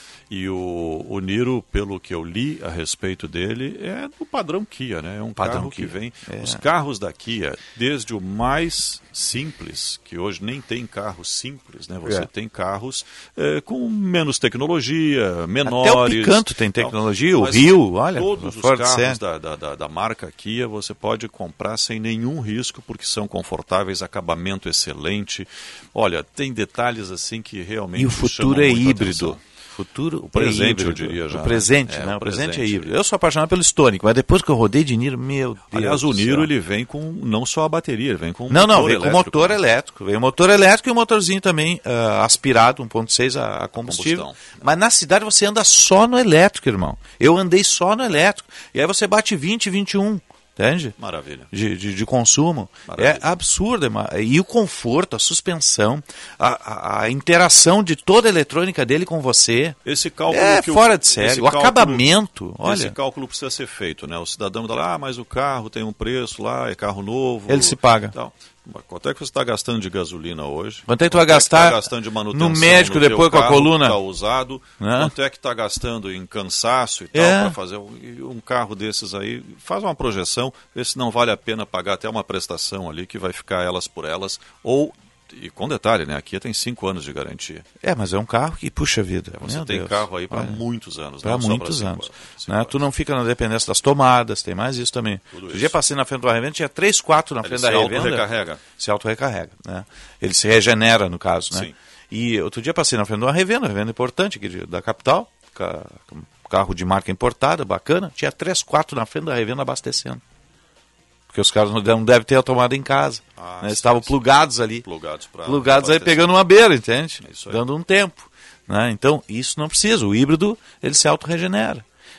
E o, o Niro, pelo que eu li a respeito dele, é do padrão Kia, né? É um Padrão carro que Kia. vem. É. Os carros da Kia, desde o mais simples, que hoje nem tem carros simples, né? Você É. tem carros eh, com menos tecnologia, menores. Até o Picanto tem tal. tecnologia, o Rio, olha, Todos os carros da, da, da, marca Kia você pode comprar sem nenhum risco, porque são confortáveis, acabamento excelente. Olha, tem detalhes assim que realmente E o futuro é híbrido. atenção. Futuro O presente, é eu diria já, O né? presente, É, né? o O presente é presente. híbrido. Eu sou apaixonado pelo Stonic, mas depois que eu rodei de Niro, meu Deus. Aliás, o Niro ele vem com não só a bateria, ele vem com Não, não, motor vem com motor elétrico. Vem o motor elétrico e o motorzinho também ah, aspirado, 1.6 a, a combustível. Combustão. Mas na cidade você anda só no elétrico, irmão. Eu andei só no elétrico. E aí você bate 20, 21. Entende? Maravilha. De, de, de consumo. Maravilha. É absurdo. é ma- E o conforto, a suspensão, a, a- a interação de toda a eletrônica dele com você. Esse cálculo é que o- fora de série. O cálculo- acabamento, olha. Esse cálculo precisa ser feito, né? O cidadão fala, ah, mas o carro tem um preço lá, é carro novo. Ele se paga. Tal. Quanto é que você está gastando de gasolina hoje? Quanto é que tu vai Quanto gastar tá gastando de manutenção no médico teu depois com a coluna? Tá usado. Né? Quanto é que está gastando em cansaço e tal É. para fazer um carro desses aí? Faz uma projeção, vê se não vale a pena pagar até uma prestação ali que vai ficar elas por elas ou e com detalhe, né? Aqui tem cinco anos de garantia. É, mas é um carro que puxa vida. Você Meu tem Deus. carro aí para muitos anos, Para muitos cinco anos. anos. Né? Tu não fica na dependência das tomadas, tem mais isso também. Tudo Outro dia passei na frente do revenda, tinha três, quatro na Ele frente da revenda. auto-recarrega. Se auto-recarrega. Né? Ele se regenera, no caso. Né? Sim. E outro dia passei na frente de uma revenda, revenda importante aqui da capital, ca- carro de marca importada, bacana. Tinha três, quatro na frente da revenda abastecendo. Porque os caras não de- não devem ter a tomada em casa. Ah, né? sim, Estavam sim. plugados ali. Plugados pra Plugados aí abastecer. pegando uma beira, entende? É isso aí. Dando um tempo. Né? Então, isso não precisa. O híbrido, ele se autorregenera.